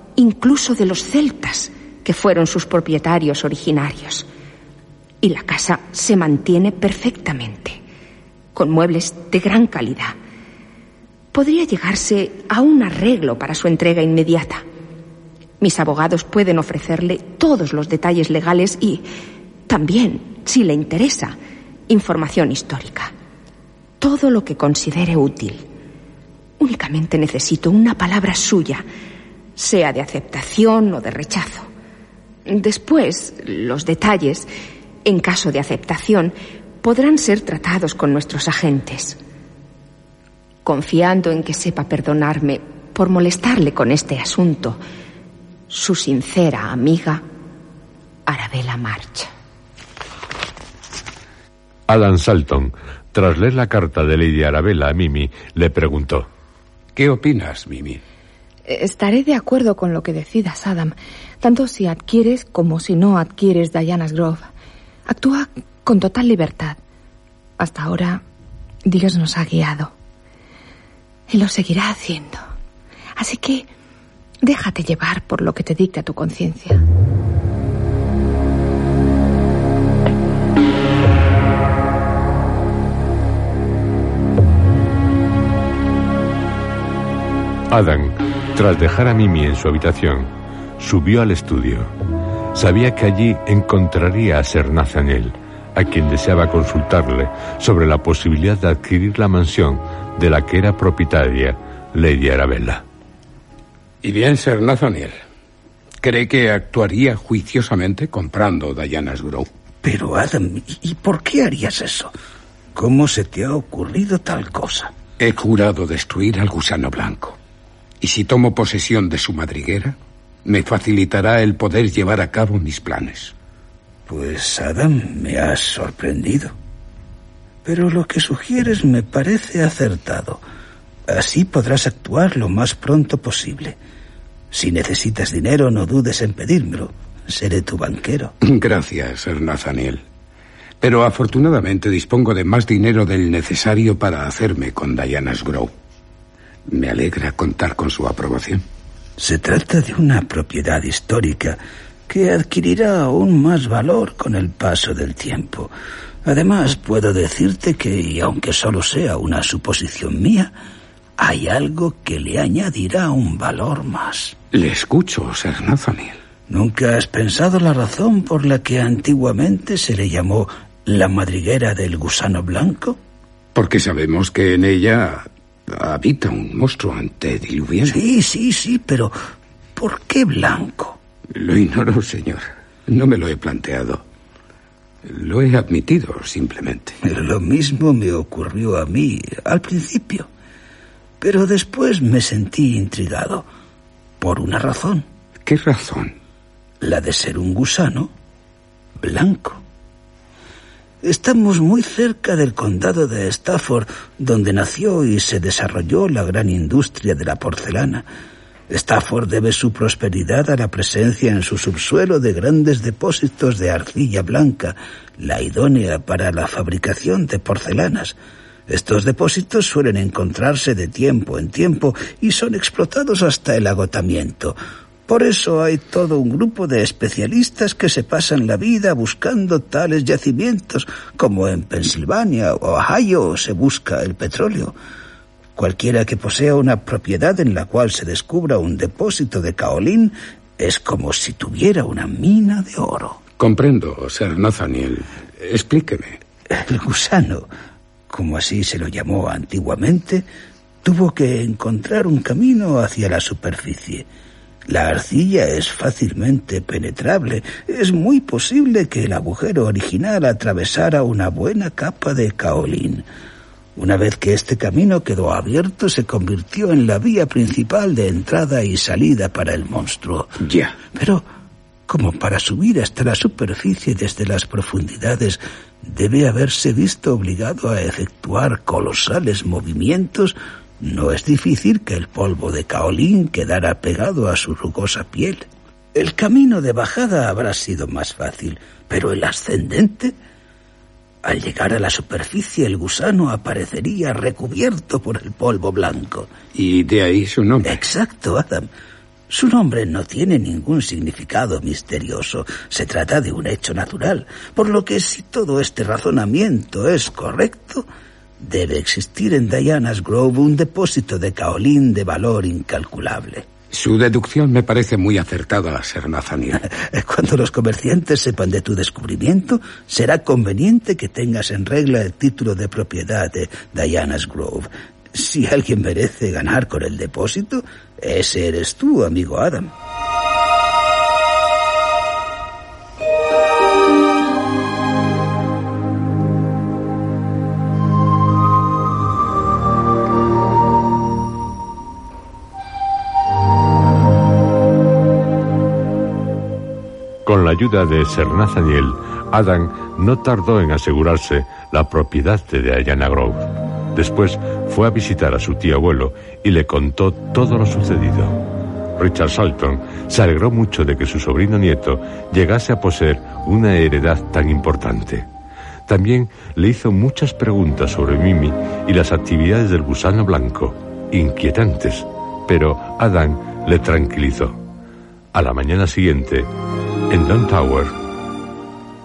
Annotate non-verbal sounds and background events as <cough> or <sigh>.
incluso de los celtas, que fueron sus propietarios originarios. Y la casa se mantiene perfectamente, con muebles de gran calidad. Podría llegarse a un arreglo para su entrega inmediata. Mis abogados pueden ofrecerle todos los detalles legales y también, si le interesa, información histórica. Todo lo que considere útil. Únicamente necesito una palabra suya, sea de aceptación o de rechazo. Después, los detalles, en caso de aceptación, podrán ser tratados con nuestros agentes. Confiando en que sepa perdonarme por molestarle con este asunto, su sincera amiga, Arabella March. Adam Salton, tras leer la carta de Lady Arabella a Mimi, le preguntó: ¿Qué opinas, Mimi? Estaré de acuerdo con lo que decidas, Adam, tanto si adquieres como si no adquieres Diana's Grove. Actúa con total libertad. Hasta ahora, Dios nos ha guiado. Y lo seguirá haciendo. Así que, déjate llevar por lo que te dicta tu conciencia. Adam, tras dejar a Mimi en su habitación, subió al estudio. Sabía que allí encontraría a Sir Nathaniel, a quien deseaba consultarle sobre la posibilidad de adquirir la mansión de la que era propietaria Lady Arabella. Y bien, Sir Nathaniel, ¿cree que actuaría juiciosamente comprando Diana's Grove? Pero, Adam, ¿y por qué harías eso? ¿Cómo se te ha ocurrido tal cosa? He jurado destruir al gusano blanco. Y si tomo posesión de su madriguera, me facilitará el poder llevar a cabo mis planes. Pues, Adam, me has sorprendido. Pero lo que sugieres me parece acertado. Así podrás actuar lo más pronto posible. Si necesitas dinero, no dudes en pedírmelo. Seré tu banquero. Gracias, Nathaniel. Pero afortunadamente dispongo de más dinero del necesario para hacerme con Diana's Grove. Me alegra contar con su aprobación. Se trata de una propiedad histórica que adquirirá aún más valor con el paso del tiempo. Además, puedo decirte que, y aunque solo sea una suposición mía, hay algo que le añadirá un valor más. Le escucho, Sir Nathaniel. ¿Nunca has pensado la razón por la que antiguamente se le llamó la madriguera del gusano blanco? Porque sabemos que en ella habita un monstruo antediluviano. Sí, sí, sí, pero ¿por qué blanco? Lo ignoro, señor. No me lo he planteado. Lo he admitido, simplemente. Lo mismo me ocurrió a mí al principio. Pero después me sentí intrigado. Por una razón. ¿Qué razón? La de ser un gusano blanco. Estamos muy cerca del condado de Stafford, donde nació y se desarrolló la gran industria de la porcelana. Stafford debe su prosperidad a la presencia en su subsuelo de grandes depósitos de arcilla blanca, la idónea para la fabricación de porcelanas. Estos depósitos suelen encontrarse de tiempo en tiempo y son explotados hasta el agotamiento. Por eso hay todo un grupo de especialistas que se pasan la vida buscando tales yacimientos, como en Pensilvania o Ohio se busca el petróleo. Cualquiera que posea una propiedad en la cual se descubra un depósito de caolín es como si tuviera una mina de oro. Comprendo, Sir Nathaniel. Explíqueme. El gusano, como así se lo llamó antiguamente, tuvo que encontrar un camino hacia la superficie. La arcilla es fácilmente penetrable. Es muy posible que el agujero original atravesara una buena capa de caolín. Una vez que este camino quedó abierto, se convirtió en la vía principal de entrada y salida para el monstruo. Ya. Pero, como para subir hasta la superficie desde las profundidades, debe haberse visto obligado a efectuar colosales movimientos no es difícil que el polvo de caolín quedara pegado a su rugosa piel. El camino de bajada habrá sido más fácil, pero el ascendente... Al llegar a la superficie el gusano aparecería recubierto por el polvo blanco. Y de ahí su nombre. Exacto, Adam. Su nombre no tiene ningún significado misterioso. Se trata de un hecho natural. Por lo que si todo este razonamiento es correcto, Debe existir en Diana's Grove un depósito de caolín de valor incalculable. Su deducción me parece muy acertada, Sir Nathaniel. <laughs> Cuando los comerciantes sepan de tu descubrimiento, será conveniente que tengas en regla el título de propiedad de Diana's Grove. Si alguien merece ganar con el depósito, ese eres tú, amigo Adam. Con la ayuda de Sir Nathaniel, Adam no tardó en asegurarse la propiedad de Diana Grove. Después fue a visitar a su tío abuelo y le contó todo lo sucedido. Richard Salton se alegró mucho de que su sobrino nieto llegase a poseer una heredad tan importante. También le hizo muchas preguntas sobre Mimi y las actividades del gusano blanco, inquietantes, pero Adam le tranquilizó. A la mañana siguiente, en Down Tower.